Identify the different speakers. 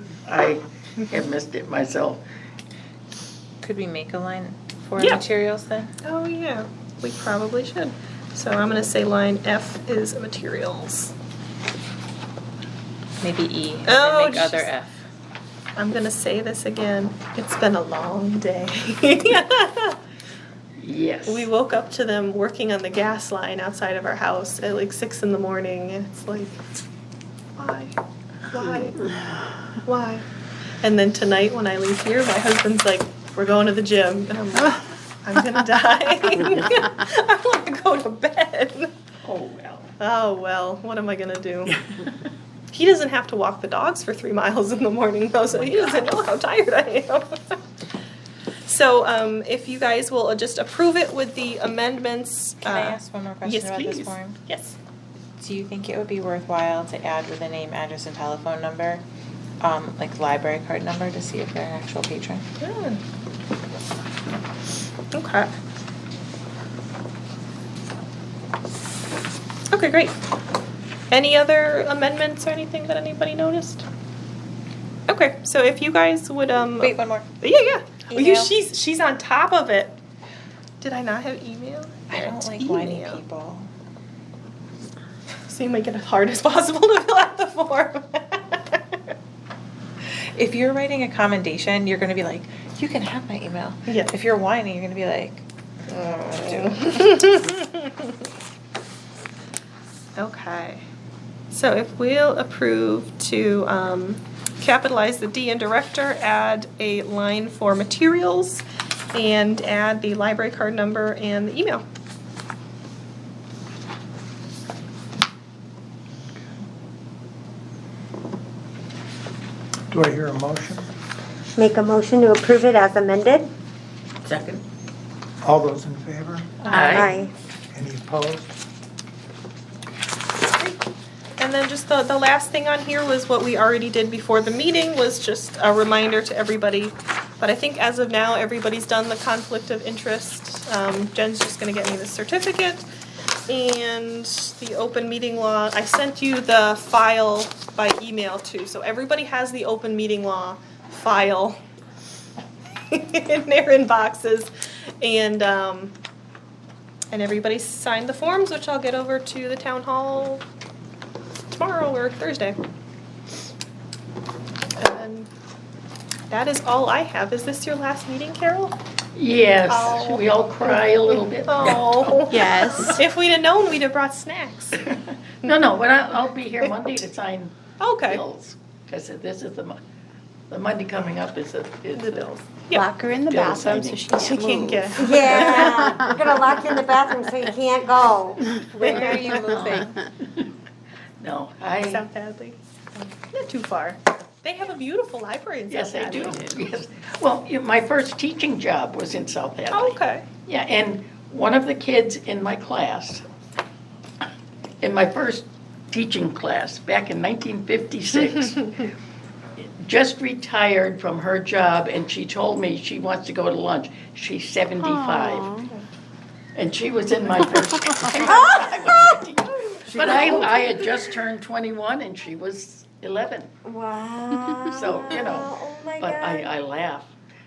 Speaker 1: I have missed it myself.
Speaker 2: Could we make a line for
Speaker 3: Yeah.
Speaker 2: materials then?
Speaker 3: Oh, yeah, we probably should. So I'm gonna say line F is materials.
Speaker 2: Maybe E, and
Speaker 3: Oh,
Speaker 2: then make other
Speaker 3: jeez.
Speaker 2: F.
Speaker 3: I'm gonna say this again, it's been a long day.
Speaker 1: Yes.
Speaker 3: We woke up to them working on the gas line outside of our house at like six in the morning, and it's like, why, why, why? And then tonight when I leave here, my husband's like, "We're going to the gym," and I'm like, "I'm gonna die. I want to go to bed."
Speaker 1: Oh, well.
Speaker 3: Oh well, what am I gonna do? He doesn't have to walk the dogs for three miles in the morning though, so he doesn't know how tired I am. So, um, if you guys will just approve it with the amendments.
Speaker 2: Can I
Speaker 3: uh,
Speaker 2: ask one more question
Speaker 3: yes,
Speaker 2: about this
Speaker 3: please.
Speaker 2: form?
Speaker 3: Yes.
Speaker 2: Do you think it would be worthwhile to add with a name, address, and telephone number, um, like library card number to see if they're an actual patron?
Speaker 3: Okay. Okay, great. Any other amendments or anything that anybody noticed? Okay, so if you guys would, um.
Speaker 2: Wait, one more.
Speaker 3: Yeah, yeah. Well, you,
Speaker 2: Email.
Speaker 3: she's she's on top of it. Did I not have email?
Speaker 2: I don't
Speaker 3: It's
Speaker 2: like whiny
Speaker 3: email.
Speaker 2: people.
Speaker 3: So you make it as hard as possible to fill out the form.
Speaker 2: If you're writing a commendation, you're gonna be like, you can have my email.
Speaker 3: Yeah.
Speaker 2: If you're whiny, you're gonna be like,
Speaker 3: okay. So if we'll approve to um, capitalize the D in director, add a line for materials, and add the library card number and the email.
Speaker 4: Do I hear a motion?
Speaker 5: Make a motion to approve it as amended?
Speaker 1: Second.
Speaker 4: All those in favor?
Speaker 5: Aye.
Speaker 4: Any opposed?
Speaker 3: And then just the, the last thing on here was what we already did before the meeting, was just a reminder to everybody. But I think as of now, everybody's done the conflict of interest. Um, Jen's just gonna get me the certificate. And the open meeting law, I sent you the file by email too, so everybody has the open meeting law file in their inboxes. And, um, and everybody signed the forms, which I'll get over to the town hall tomorrow or Thursday. And that is all I have. Is this your last meeting, Carol?
Speaker 1: Yes. Should we all cry a little bit?
Speaker 3: Oh.
Speaker 5: Yes.
Speaker 3: If we'd have known, we'd have brought snacks.
Speaker 1: No, no, but I- I'll be here Monday to sign
Speaker 3: Okay.
Speaker 1: bills. Because this is the, Mon- the Monday coming up is the, is
Speaker 3: The
Speaker 1: the
Speaker 3: bills.
Speaker 1: bills.
Speaker 3: Yeah.
Speaker 6: Lock her in the
Speaker 1: Yeah,
Speaker 6: bathroom so
Speaker 1: exciting.
Speaker 6: she can't
Speaker 3: She can't get.
Speaker 6: move.
Speaker 5: Yeah, we're gonna lock you in the bathroom so you can't go.
Speaker 2: where are you moving?
Speaker 1: No, I,
Speaker 3: South Hadley. Not too far. They have a beautiful library in
Speaker 1: yes,
Speaker 3: South
Speaker 1: I
Speaker 3: Hadley.
Speaker 1: do. Yes. Well, you- my first teaching job was in South Hadley.
Speaker 3: Okay.
Speaker 1: Yeah, and one of the kids in my class, in my first teaching class back in 1956, just retired from her job and she told me she wants to go to lunch. She's 75. And she was in my first. But I, I had just turned 21 and she was 11.
Speaker 5: Wow.
Speaker 1: So, you know,
Speaker 5: Oh my
Speaker 1: But I, uh,
Speaker 5: God.
Speaker 1: I laugh.